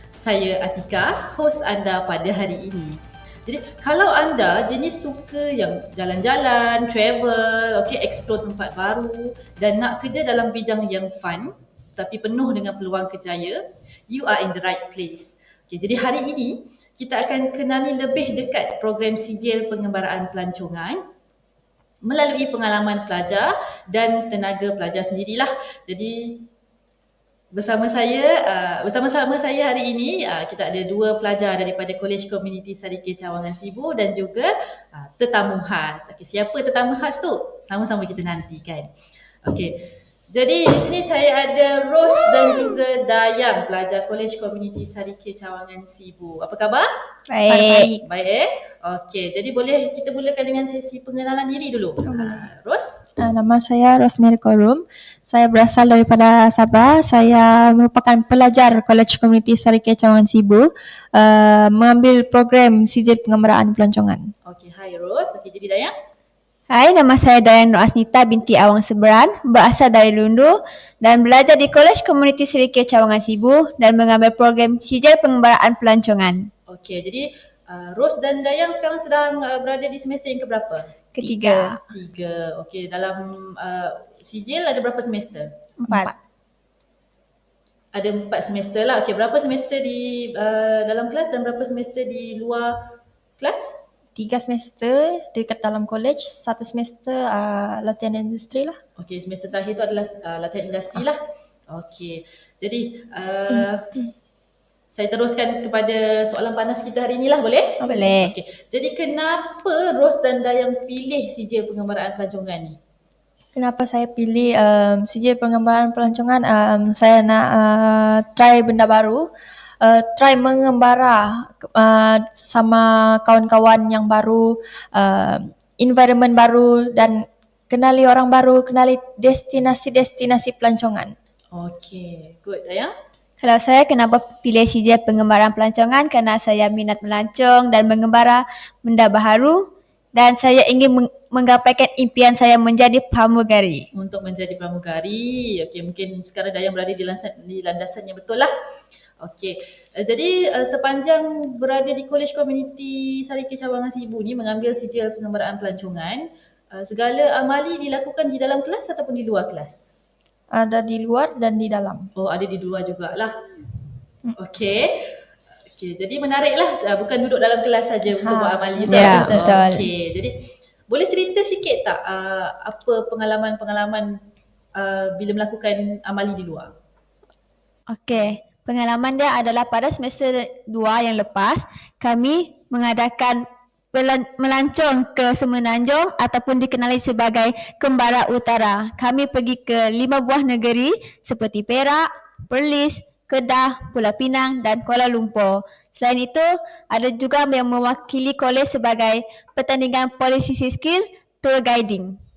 Saya Atika, host anda pada hari ini. Jadi kalau anda jenis suka yang jalan-jalan, travel, okay, explore tempat baru dan nak kerja dalam bidang yang fun tapi penuh dengan peluang kerjaya, you are in the right place. Okay, jadi hari ini kita akan kenali lebih dekat program sijil pengembaraan pelancongan melalui pengalaman pelajar dan tenaga pelajar sendirilah. Jadi bersama saya uh, bersama-sama saya hari ini uh, kita ada dua pelajar daripada College Community Sarike Cawangan Sibu dan juga uh, tetamu khas. Okey, siapa tetamu khas tu? Sama-sama kita nantikan. Okey. Jadi di sini saya ada Rose dan juga Dayang pelajar College Community Sarike Cawangan Sibu. Apa khabar? Baik. Baik eh? Okey, jadi boleh kita mulakan dengan sesi pengenalan diri dulu. Uh, Rose? Uh, nama saya Rosemary Korum. Saya berasal daripada Sabah. Saya merupakan pelajar College Community Sarike Cawangan Sibu uh, mengambil program sijil pengembaraan pelancongan. Okey, hai Rose. Okey, jadi Dayang? Hai, nama saya Dayan Nur Asnita binti Awang Seberan, berasal dari Lundu dan belajar di College Community Serikir Cawangan Sibu dan mengambil program sijil pengembaraan pelancongan. Okey, jadi uh, Rose dan Dayang sekarang sedang uh, berada di semester yang keberapa? Ketiga. Tiga. Okey, dalam uh, sijil ada berapa semester? Empat. Ada empat semester lah. Okey, berapa semester di uh, dalam kelas dan berapa semester di luar kelas? Tiga semester dekat dalam college, satu semester uh, latihan industri lah. Okey, semester terakhir tu adalah uh, latihan industri lah. Okey, jadi uh, saya teruskan kepada soalan panas kita hari ni lah, boleh? Oh, boleh. Okey, jadi kenapa Rose dan Dayang pilih sijil pengembaraan pelancongan ni? Kenapa saya pilih um, sijil pengembaraan pelancongan? Um, saya nak uh, try benda baru uh, try mengembara uh, sama kawan-kawan yang baru, uh, environment baru dan kenali orang baru, kenali destinasi-destinasi pelancongan. Okay, good. Dayang? Kalau saya kenapa pilih CJ pengembaraan pelancongan kerana saya minat melancong dan mengembara benda baru dan saya ingin menggapaikan impian saya menjadi pramugari. Untuk menjadi pramugari, okay, mungkin sekarang Dayang berada di landasan, di landasan yang betul lah. Okey. Uh, jadi uh, sepanjang berada di College Community Sarike Cawangan Sibu ni mengambil sijil pengembaraan pelancongan, uh, segala amali dilakukan di dalam kelas ataupun di luar kelas? Ada di luar dan di dalam. Oh, ada di luar jugalah. Hmm. Okey. Okey, jadi menariklah uh, bukan duduk dalam kelas saja ha. untuk buat amali betul. Ya, betul. Okey. Jadi boleh cerita sikit tak uh, apa pengalaman-pengalaman uh, bila melakukan amali di luar? Okey. Pengalaman dia adalah pada semester dua yang lepas, kami mengadakan melancong ke Semenanjung ataupun dikenali sebagai Kembara Utara. Kami pergi ke lima buah negeri seperti Perak, Perlis, Kedah, Pulau Pinang dan Kuala Lumpur. Selain itu, ada juga yang mewakili kolej sebagai pertandingan polisi skill, tour guiding